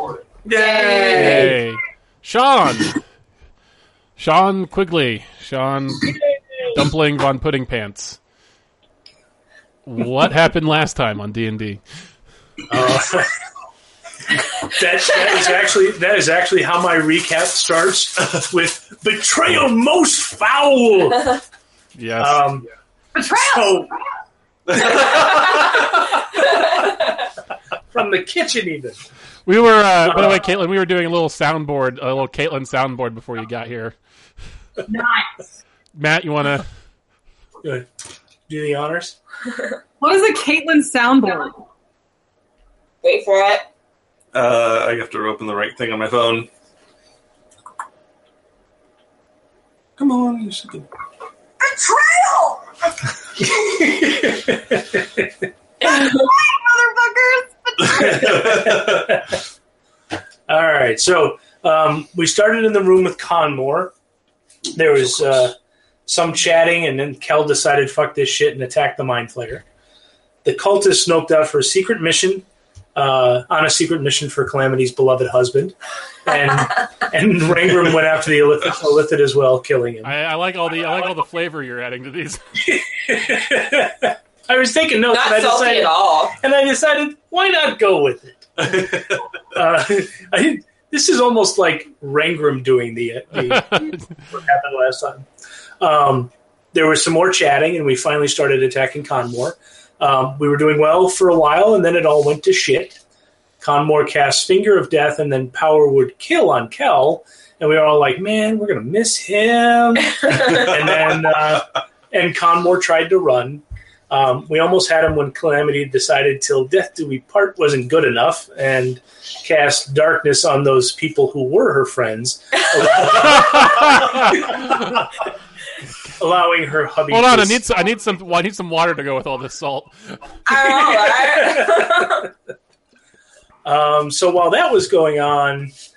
Yay! Hey. Sean. Sean Quigley. Sean Dumpling Von Pudding Pants. What happened last time on D&D? Uh, that, that is actually that is actually how my recap starts with betrayal most foul. Yes. Um, so, from the kitchen, even. we were, uh, by the way, Caitlin, we were doing a little soundboard, a little Caitlin soundboard before you got here. Nice. Matt, you want to? Good. Do the honors. What is a Caitlyn soundboard? Wait for it. Uh, I have to open the right thing on my phone. Come on, you should do- Betrayal, motherfuckers! All right, so um, we started in the room with Conmore. There was uh, some chatting, and then Kel decided, "Fuck this shit," and attacked the mind flayer. The cultists snoped out for a secret mission, uh, on a secret mission for Calamity's beloved husband, and and Rangram went after the Elith- Elithid as well, killing him. I, I like all the, I like all the flavor you're adding to these. I was taking notes, Not and Oh, I salty decided, at all. and I decided, why not go with it? uh, I didn't, this is almost like Rangram doing the, the what happened last time. Um, there was some more chatting, and we finally started attacking Conmore. Um, we were doing well for a while, and then it all went to shit. Conmore cast Finger of Death, and then Power would kill on Kel, and we were all like, "Man, we're gonna miss him." and then uh, and Conmore tried to run. Um, we almost had him when Calamity decided "Till Death Do We Part" wasn't good enough, and cast darkness on those people who were her friends, allowing her hubby. Hold on, to I need, some, I need some, I need some water to go with all this salt. I'm all right. Um, so while that was going on,